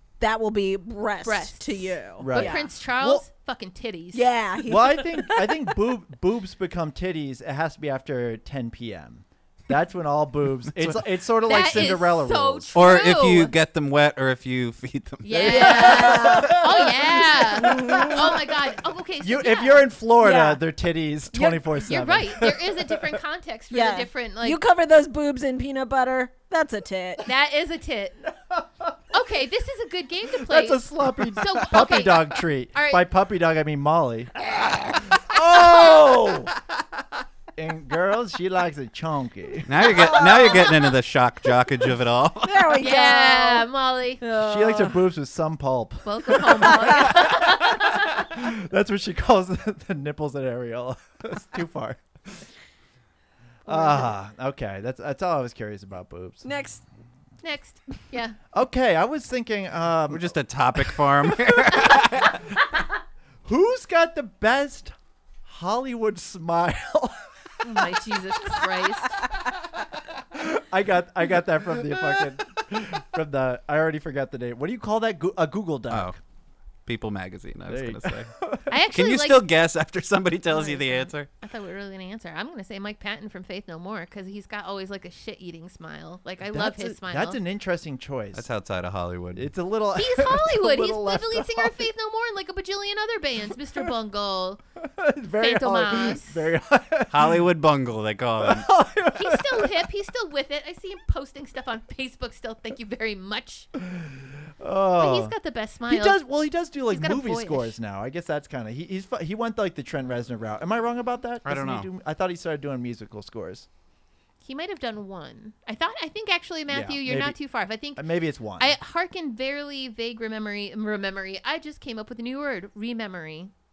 that will be breast Breasts. to you Right. but yeah. Prince Charles, fucking titties. yeah he- Well, I think I think boob boobs become titties. It has to be after 10 p.m. That's when all boobs. It's it's sort of like That is Cinderella so rules. true. Or if you get them wet, or if you feed them. Yeah. oh yeah. Oh my God. Oh, okay. So You, yeah. if you're in Florida, Yeah. they're titties You're- 24 seven. you're right. There is a different context for yeah the different like you cover those boobs in peanut butter that's a tit That is a tit. Okay, this is a good game to play. That's a sloppy So, puppy okay. dog treat. All right. By puppy dog, I mean Molly. oh. And girls, she likes it chunky. Now you're getting now you're getting into the shock jockage of it all. there we yeah, Molly. go Ugh. She likes her boobs with some pulp. Welcome home, Molly. That's what she calls the, the nipples and areola. That's too far. Ah, okay. That's that's all I was curious about boobs. next Next. Yeah. Okay, I was thinking, um, We're just a topic farm. who's got the best Hollywood smile? Oh my Jesus Christ. I got I got that Oh. from the fucking from the I already forgot the name. What do you call that? Go- a Google Doc. People magazine, I was There you going to say. I actually Can you like, still guess after somebody tells you Right, the yeah. answer? I thought we were really gonna answer. I'm gonna say Mike Patton from Faith No More because he's got always like a shit-eating smile. Like I love That's his a- smile. That's an interesting choice. That's outside of Hollywood. it's a little. He's it's a Hollywood. He's little the left lead of singer of Faith No More and like a bajillion other bands. Mr. Bungle. Hollywood. very Phantom Hollywood. Mouse. Very Hollywood bungle, they call him. He's still hip. He's still with it. I see him posting stuff on Facebook still. Thank you very much. But Oh. he's got the best smile. he does well. He does do like He's got a movie boyish- scores now. I guess that's kind of he, he's fu- he went like the Trent Reznor route. Am I wrong about that? I don't Doesn't he know. do- I thought he started doing musical scores. He might have done one. I thought. I think actually, Matthew, you're maybe. not too far. If I think Uh, Maybe it's one. I hearken barely vague rememory. Rememory. I just came up with a new word. Rememory.